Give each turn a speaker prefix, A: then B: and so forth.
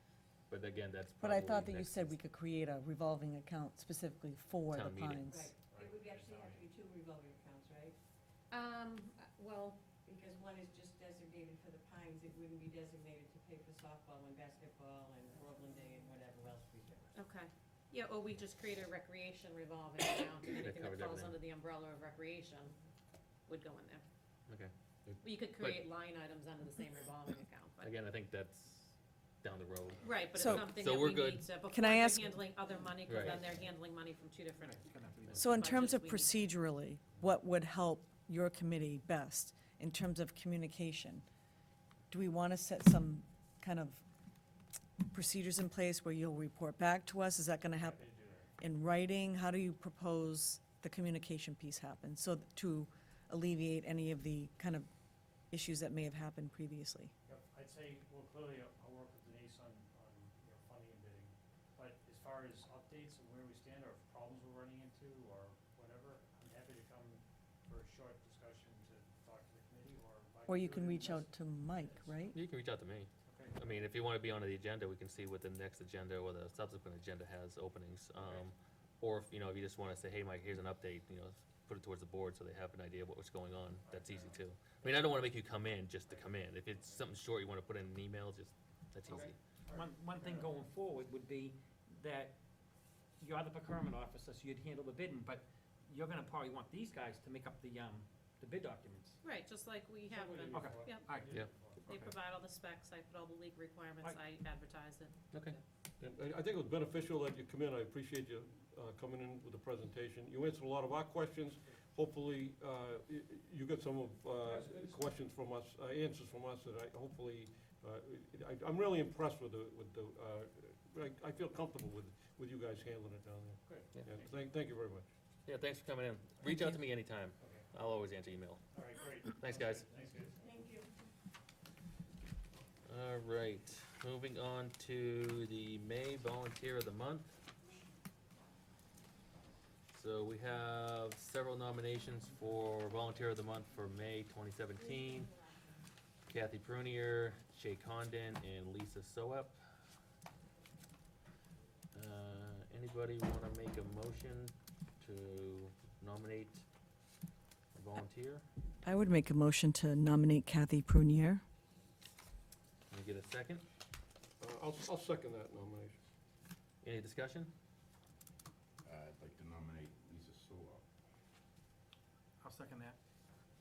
A: But again, that's
B: But I
A: probably.
B: thought that you
A: next
B: said we
A: month's-
B: could create a revolving account specifically for the
A: Town meeting.
B: Pines.
C: Right, it would actually have to be two revolving accounts, right?
D: Um, uh, well,
C: Because one is just designated for the Pines, it wouldn't be designated to pay for softball and basketball and Groveland Day and whatever else we do.
D: okay. Yeah, or we just create a recreation revolving account, and anything that
A: covered
D: falls
A: everything.
D: under the umbrella of recreation would go in there.
A: Okay.
D: You could create line items under the same revolving account, but,
A: Again, I think that's down the road.
D: right, but it's
B: So-
D: something
A: So
D: that
A: we're
D: we
A: good.
D: need to, before
B: Can I
D: they're
B: ask-
D: handling other money, because
A: Right.
D: then they're handling money from two different.
B: So in terms of
D: Budgets
B: procedurally, what would help your committee best in terms of communication? Do we want to set some kind of procedures in place where you'll report back to us? Is that going to happen in writing? How do you propose the communication piece happen? So th- to alleviate any of the kind of issues that may have happened previously?
E: Yep, I'd say, well, clearly, I'll I'll work with Denise on, on, you know, funding and bidding. But as far as updates and where we stand, or problems we're running into, or whatever, I'm happy to come for a short discussion to talk to the committee, or. I
B: Or you
E: do it
B: can
E: in
B: reach out
E: message.
B: to Mike, right?
A: You can reach out to me.
E: Okay,
A: I mean, if you wanna be on the agenda, we can see what the next agenda or the subsequent agenda has openings. Um, or if, you know, if you just wanna say, hey, Mike, here's an update, you know, put it towards the board so they have an idea of what's going on, that's easy too. I mean, I don't wanna make you come in just to come in. If it's something short you wanna put in an email, just, that's
F: Okay.
A: easy.
F: One, one thing going forward would be that you're the procurement officer, so you'd handle the bidding, but you're gonna probably want these guys to make up the, um, the bid documents.
D: Right, just like we have
E: Somebody
D: been.
E: before.
F: Okay.
D: Yep.
F: All right.
A: Yeah.
D: They
F: Okay.
D: provide all the specs, I put all the league requirements, I advertise it.
A: Okay.
G: And I, I think it was beneficial that you come in, I appreciate you, uh, coming in with the presentation. You answered a lot of our questions, hopefully, uh, y- you got some of, uh, questions from us, uh, answers from us that I, hopefully, uh, I, I'm really impressed with the, with the, uh, I, I feel comfortable with, with you guys handling it down
E: Good.
A: Yeah.
G: there. Yeah, thank, thank you very much.
A: Yeah, thanks for coming in. Reach out to me anytime.
E: Okay,
A: I'll always answer email.
E: all right, great.
A: Thanks, guys.
E: Thanks, guys.
C: Thank you.
A: All right, moving on to the May Volunteer of the Month. So we have several nominations for Volunteer of the Month for May twenty seventeen. Kathy Prunier, Shay Condon, and Lisa Soep. Uh, anybody wanna make a motion to nominate a volunteer?
B: I would make a motion to nominate Kathy Prunier.
A: Can we get a second?
G: Uh, I'll, I'll second that nomination.
A: Any discussion?
H: Uh, I'd like to nominate Lisa Sewell.
F: I'll second that.